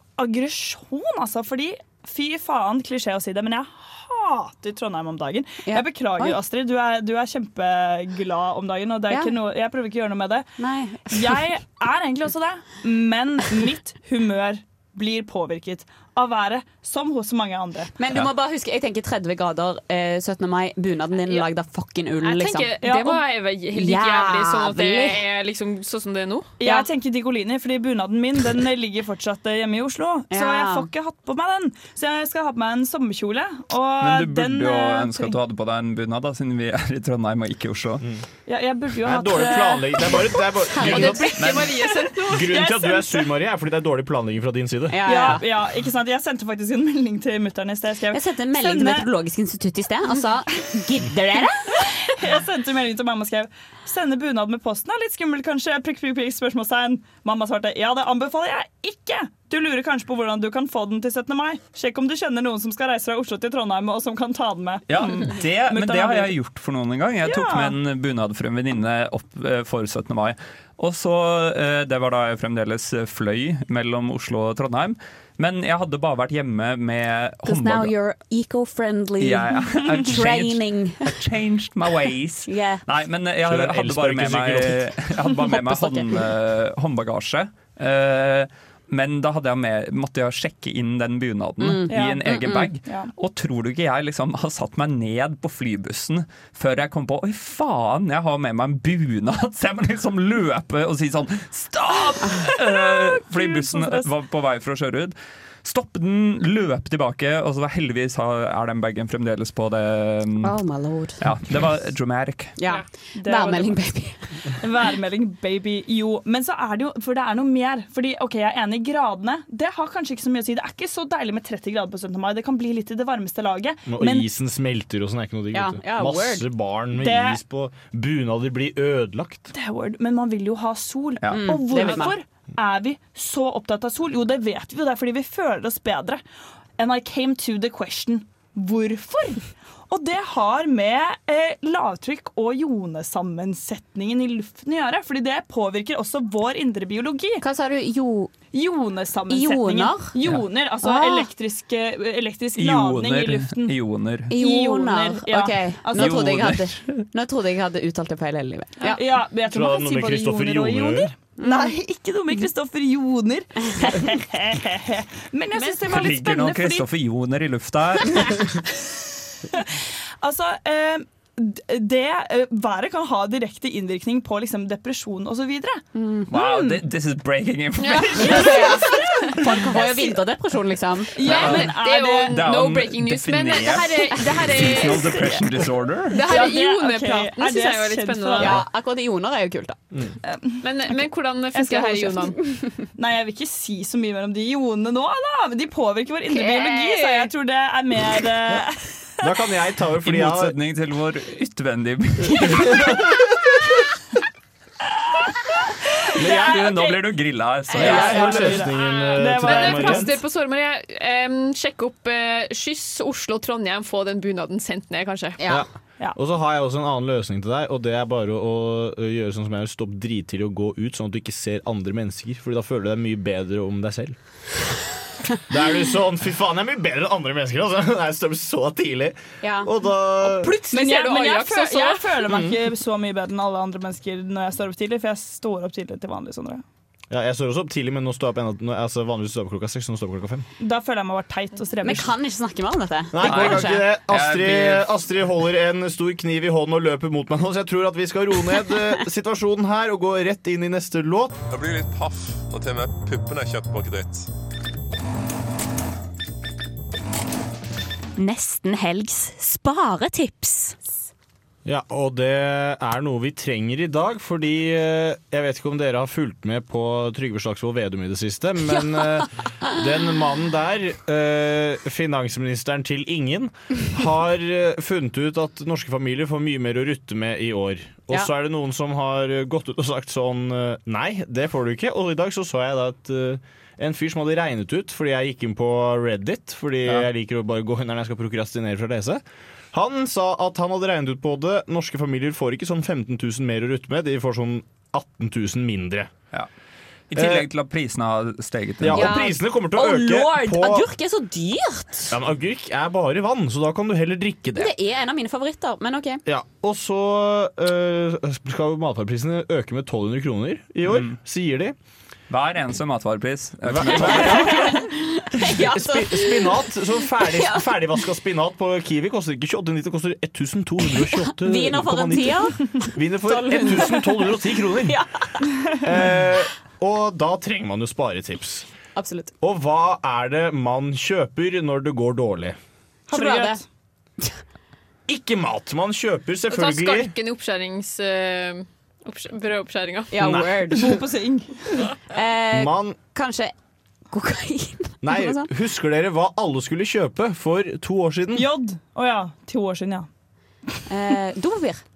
aggresjon, altså. Fordi fy faen, klisjé å si det, men jeg hater Trondheim om dagen. Jeg beklager, Oi. Astrid. Du er, du er kjempeglad om dagen, og det er Ja. ikke noe, jeg prøver ikke å gjøre noe med det. Nei. Jeg er egentlig også det, men mitt humør blir påvirket av været, som hos mange andre. Men du må bare huske, jeg tenker 30 grader eh, 17. mai. Bunaden din er lagd av fucking ull, Jeg liksom. tenker, Det var jeg var like jævlig sånn at det er liksom sånn som det er nå. Jeg tenker Digolini, fordi bunaden min den ligger fortsatt hjemme i Oslo. Så Ja. jeg får ikke hatt på meg den. Så jeg skal ha på meg en sommerkjole. Og Men du burde den, jo eh, ønske at du hadde på deg en bunad, da, siden vi er i Trondheim og ikke i Oslo. Ja, jeg burde Det jo er hatt dårlig eh, planlegging. Det er bare, det er bare, Herregud, grunnen, til blikket at, Marie sendte nå. grunnen til at du Jeg er sur, Marie, er fordi det er dårlig planlegging fra din side. Ja, ja. ikke sant? Jeg sendte faktisk en melding til mutter'n i sted. Jeg, skrev, Jeg sendte en melding til «Sende- Meteorologisk institutt i sted og sa gidder dere? Jeg sendte en melding til mamma og skrev 'sende bunad med posten'. Er litt skummelt, kanskje? Prikk, prikk, prikk, spørsmålstegn. Mamma svarte 'ja, det anbefaler jeg ikke'. Du lurer kanskje på hvordan du kan få den til 17. mai. Sjekk om du kjenner noen som skal reise fra Oslo til Trondheim, og som kan ta den med. Ja, Mm. det, men Mutter'n det har hadde- jeg gjort for noen en gang. Jeg tok Ja. med en bunad for en venninne opp eh, for 17. mai. Og så, eh, Det var da jeg fremdeles eh, fløy mellom Oslo og Trondheim. Men jeg hadde bare vært hjemme med Because now håndbag. you're eco-friendly Ja, ja. I've changed- training. I've changed my ways. Yeah. Nei, men jeg Kjører hadde, en bare med meg, elsparkesykkel opp. jeg hadde bare med meg hånd, eh, håndbagasje. Eh, men da hadde jeg med, måtte jeg sjekke inn den bunaden Mm. i Ja. en Mm, egen mm. bag. Ja. Og tror du ikke jeg liksom har satt meg ned på flybussen før jeg kom på Oi, faen, jeg har med meg en bunad! Så jeg må liksom løpe og si sånn Stopp! Eh, fordi bussen var på vei for å kjøre ut. Stopp den, løp tilbake, og så var heldigvis har- er den bagen fremdeles på det mm, Oh my lord. Ja, det var dramatic. Ja. Det var Værmelding, det. baby. Værmelding, baby. Jo, men så er det jo For det er noe mer. Fordi, ok, Jeg er enig i gradene. Det har kanskje ikke så mye å si. Det er ikke så deilig med 30 grader på 17. mai. Det kan bli litt i det varmeste laget. Og isen smelter og sånn er ikke noe digg. Ja, vet du. ja, Masse word. barn med Det- is på. Bunader blir ødelagt. Det er word, men man vil jo ha sol. Ja. Mm, Og det vil man. hvorfor er vi så opptatt av sol? Jo, det vet vi jo, det er fordi vi føler oss bedre. And I came to the question hvorfor? Og det har med eh, lavtrykk og jonesammensetningen i luften å gjøre. fordi det påvirker også vår indre biologi. Hva sa du? Jo... Jonesammensetningen. Ioner? Joner, altså Ah. elektrisk, eh, elektrisk ladning i Ioner. luften. Ioner. Ioner. Ja. Ok, Altså- nå, trodde jeg Ioner. hadde, nå trodde jeg hadde uttalt det feil hele livet. Ja. jeg tror man kan si både joner og joner. Mm. Nei, ikke noe med Kristoffer Joner. Men jeg syns det var litt ligger noen spennende, fordi Kristoffer Joner i lufta her. altså eh, d- det eh, været kan ha direkte innvirkning på liksom, depresjon osv. Wow, Mm. thi- this is breaking information. Folk får jo vinterdepresjon, liksom. Ja, men Ja. det er jo Det er no om breaking news. Men det definert. her er, det her er Seasonal depression disorder. Det her Ja, er det- ionepraten, ok, er synes det jeg er litt kjent for spennende. alle? Ja, akkurat ioner er jo kult, da. Men, men hvordan Jeg funker her skal holde kjeft. ionene? Nei, jeg vil ikke si så mye mer om de ionene nå, da. Men de påvirker vår indre Ok. biologi, så jeg tror det er mer eh, Da kan jeg ta over fordi I jeg har motsetning til vår utvendige Men jeg, Nå blir du grilla, så Ja, jeg har løsningen, eh, Det til var- deg, Men Margret. plaster på såret, Marie. Em, sjekk opp eh, Skyss Oslo-Trondheim, få den bunaden sendt ned, kanskje. Ja. Og så har jeg også en annen løsning til deg, og det er bare å, å gjøre sånn som jeg gjør, stoppe drittidlig og gå ut, sånn at du ikke ser andre mennesker, Fordi da føler du deg mye bedre om deg selv. Da er du sånn Fy faen, jeg er mye bedre enn andre mennesker, altså! Jeg står opp så tidlig. Ja. Og da Men jeg, men jeg, og føl, jeg føler meg ikke så mye bedre enn alle andre mennesker når jeg står opp tidlig, for jeg står opp tidlig til vanlig. Sondre. Ja, jeg står også opp tidlig, men nå står jeg opp enda, nå- altså, vanligvis står jeg opp klokka seks, nå står jeg opp klokka fem. Da føler jeg meg bare teit og Vi streber. kan ikke snakke mer om dette. Nei, jeg kan ikke det. Astrid, Jeg blir- Astrid holder en stor kniv i hånden og løper mot meg nå, så jeg tror at vi skal roe ned eh, situasjonen her og gå rett inn i neste låt. Jeg blir litt paff når til og med puppene er kjøpt på kreditt. Nesten helgs sparetips. Ja, og det er noe vi trenger i dag, fordi eh, jeg vet ikke om dere har fulgt med på Trygve Slagsvold Vedum i det siste, men eh, den mannen der, eh, finansministeren til ingen, har eh, funnet ut at norske familier får mye mer å rutte med i år. Og Ja. så er det noen som har eh, gått ut og sagt sånn eh, Nei, det får du ikke. Og i dag så så jeg da at eh, en fyr som hadde regnet ut, fordi jeg gikk inn på Reddit, fordi jeg liker å bare gå inn der når jeg skal prokrastinere fra å lese. Han sa at han hadde regnet ut på det. Norske familier får ikke sånn 15 000 mer å rutte med, de får sånn 18 000 mindre. I tillegg til at prisene har steget. Ja, og prisene kommer til å Å, øke lord, på Agurk er så dyrt! Ja, men Agurk er bare vann, så da kan du heller drikke det. Det er en av mine favoritter, men OK. Ja, Og så øh, skal jo matvareprisene øke med 1200 kroner i år, sier de. Hver eneste matvarepris. Spi- altså. Spinat, så ferdig, ferdigvaska spinat på Kiwi koster ikke 28,90, det koster 1228 Viner for en tier. Viner for 1210 kroner. Eh, og da trenger man jo sparetips. Absolutt. Og hva er det man kjøper når det går dårlig? Sjokolade. Ikke mat. Man kjøper Ta selvfølgelig skalken i oppskjærings... eh, oppskj- Brødoppskjæringa. Ja, Nei. word. Bo på seng. Eh, Man- Kanskje kokain? Nei, Eller noe sånt. husker dere hva alle skulle kjøpe for to år siden? Jod. Å ja. To år siden, ja. Eh, Dopapir.